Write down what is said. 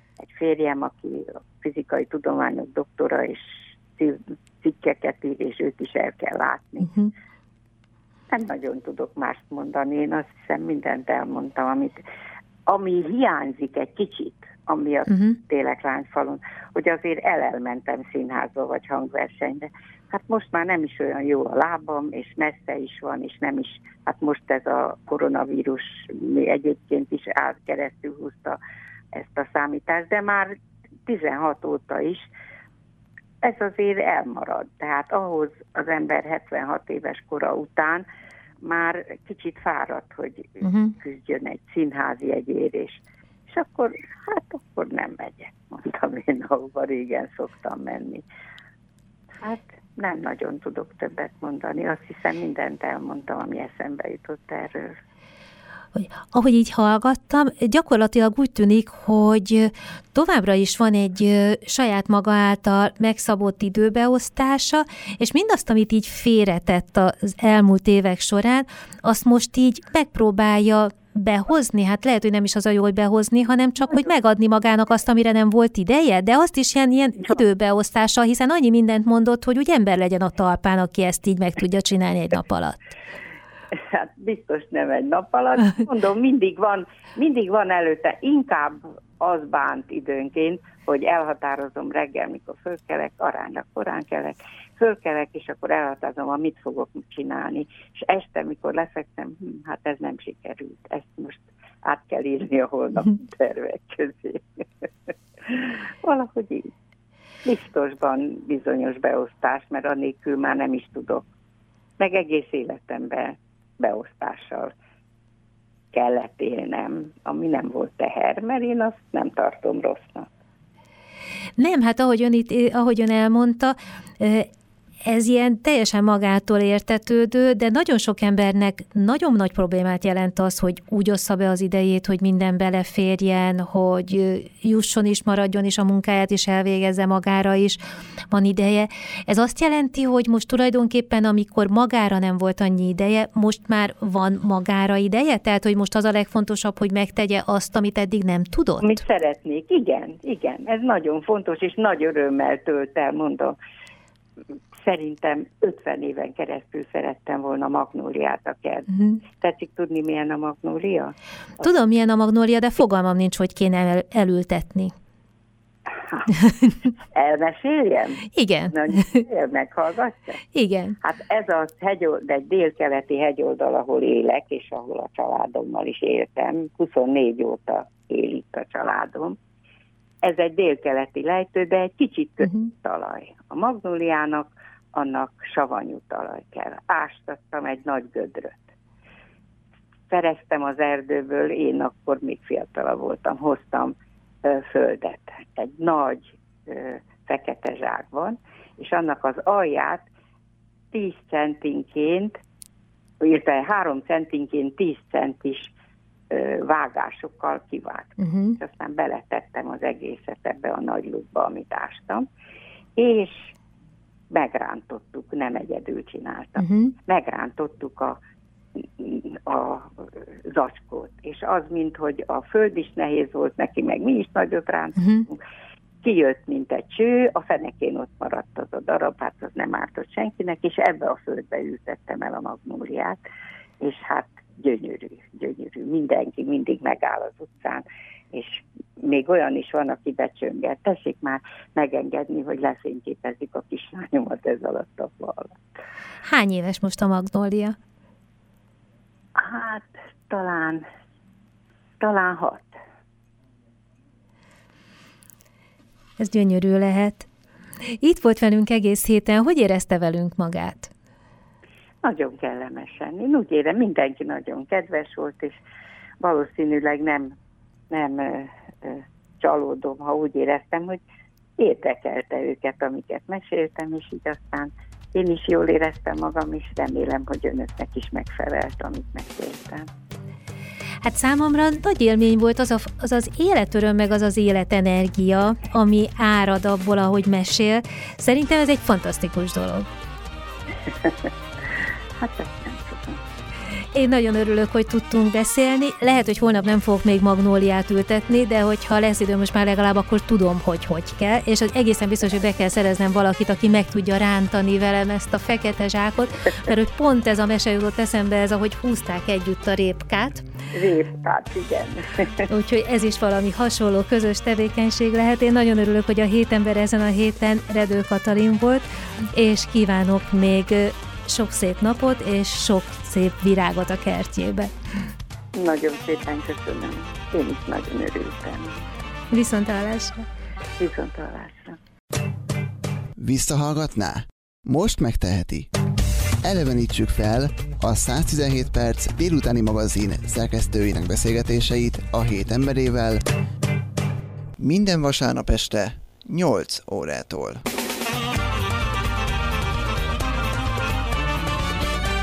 egy férjem, aki a fizikai tudományok doktora, és cikkeket ír, és őt is el kell látni. Uh-huh. Nem nagyon tudok mást mondani, én azt hiszem mindent elmondtam, amit, ami hiányzik egy kicsit, ami a uh-huh. tényleg lányfalon, hogy azért elelmentem színházba vagy hangversenyre. Hát most már nem is olyan jó a lábam, és messze is van, és nem is, hát most ez a koronavírus egyébként is átkeresztül húzta ezt a számítást, de már 16 óta is ez azért elmarad. Tehát ahhoz az ember 76 éves kora után már kicsit fáradt, hogy uh-huh. küzdjön egy színházi egyér, és, és akkor, hát akkor nem megyek, mondtam én, ahova régen szoktam menni. Hát nem nagyon tudok többet mondani. Azt hiszem mindent elmondtam, ami eszembe jutott erről hogy ahogy így hallgattam, gyakorlatilag úgy tűnik, hogy továbbra is van egy saját maga által megszabott időbeosztása, és mindazt, amit így félretett az elmúlt évek során, azt most így megpróbálja behozni, hát lehet, hogy nem is az a jó, hogy behozni, hanem csak, hogy megadni magának azt, amire nem volt ideje, de azt is ilyen, ilyen időbeosztással, hiszen annyi mindent mondott, hogy úgy ember legyen a talpán, aki ezt így meg tudja csinálni egy nap alatt. Hát biztos nem egy nap alatt. Mondom, mindig van, mindig van előtte, inkább az bánt időnként, hogy elhatározom reggel, mikor fölkelek, arányra korán kelek, fölkelek, és akkor elhatározom, amit fogok csinálni. És este, mikor lefekszem, hm, hát ez nem sikerült. Ezt most át kell írni a holnap tervek közé. Valahogy így. Biztosban bizonyos beosztás, mert anélkül már nem is tudok. Meg egész életemben beosztással kellett élnem, ami nem volt teher, mert én azt nem tartom rossznak. Nem, hát ahogy ön, itt, ahogy ön elmondta, ez ilyen teljesen magától értetődő, de nagyon sok embernek nagyon nagy problémát jelent az, hogy úgy ossza be az idejét, hogy minden beleférjen, hogy jusson is, maradjon is a munkáját, és elvégezze magára is, van ideje. Ez azt jelenti, hogy most tulajdonképpen, amikor magára nem volt annyi ideje, most már van magára ideje? Tehát, hogy most az a legfontosabb, hogy megtegye azt, amit eddig nem tudott? Mit szeretnék, igen, igen. Ez nagyon fontos, és nagy örömmel tölt el, mondom szerintem 50 éven keresztül szerettem volna magnóliát a kert. Uh-huh. Tetszik tudni, milyen a magnólia? Tudom, milyen a magnólia, de fogalmam nincs, hogy kéne el- elültetni. Elmeséljem? Igen. Nagyon meghallgatja? Igen. Hát ez a hegyold, egy délkeleti hegyoldal, ahol élek, és ahol a családommal is éltem. 24 óta él itt a családom. Ez egy délkeleti lejtő, de egy kicsit uh-huh. talaj. A magnóliának annak savanyú talaj kell. Ástattam egy nagy gödröt. Szereztem az erdőből, én akkor még fiatalabb voltam, hoztam ö, földet. Egy nagy ö, fekete zsákban, és annak az alját 10 centinként, illetve 3 centinként 10 centis ö, vágásokkal kivágt. Uh-huh. És aztán beletettem az egészet ebbe a nagy lukba, amit ástam, és megrántottuk, nem egyedül csináltam. Uh-huh. Megrántottuk a, a zacskót, és az, mint hogy a föld is nehéz volt neki, meg mi is nagyot rántunk, uh-huh. kijött, mint egy cső, a fenekén ott maradt az a darab, hát az nem ártott senkinek, és ebbe a földbe ültettem el a magnóliát, és hát gyönyörű, gyönyörű. Mindenki mindig megáll az utcán, és még olyan is van, aki becsönget. Tessék már megengedni, hogy lefényképezik a kislányomat ez alatt a fal. Hány éves most a magnólia? Hát talán, talán hat. Ez gyönyörű lehet. Itt volt velünk egész héten. Hogy érezte velünk magát? Nagyon kellemesen. Én úgy érem, mindenki nagyon kedves volt, és valószínűleg nem, nem ö, ö, csalódom, ha úgy éreztem, hogy érdekelte őket, amiket meséltem, és így aztán én is jól éreztem magam, és remélem, hogy önöknek is megfelelt, amit meséltem. Hát számomra nagy élmény volt az, a, az az életöröm, meg az az életenergia, ami árad abból, ahogy mesél. Szerintem ez egy fantasztikus dolog. hát. Én nagyon örülök, hogy tudtunk beszélni. Lehet, hogy holnap nem fogok még magnóliát ültetni, de hogyha lesz idő most már legalább, akkor tudom, hogy hogy kell. És az egészen biztos, hogy be kell szereznem valakit, aki meg tudja rántani velem ezt a fekete zsákot, mert hogy pont ez a mese jutott eszembe, ez, ahogy húzták együtt a répkát. Répkát, igen. Úgyhogy ez is valami hasonló közös tevékenység lehet. Én nagyon örülök, hogy a hét ember ezen a héten Redő Katalin volt, és kívánok még sok szép napot, és sok szép virágot a kertjébe. Nagyon szépen köszönöm. Én is nagyon örültem. Viszontlátásra! Viszontlátásra! Visszahallgatná? Most megteheti. Elevenítsük fel a 117 perc délutáni magazin szerkesztőinek beszélgetéseit a hét emberével minden vasárnap este 8 órától.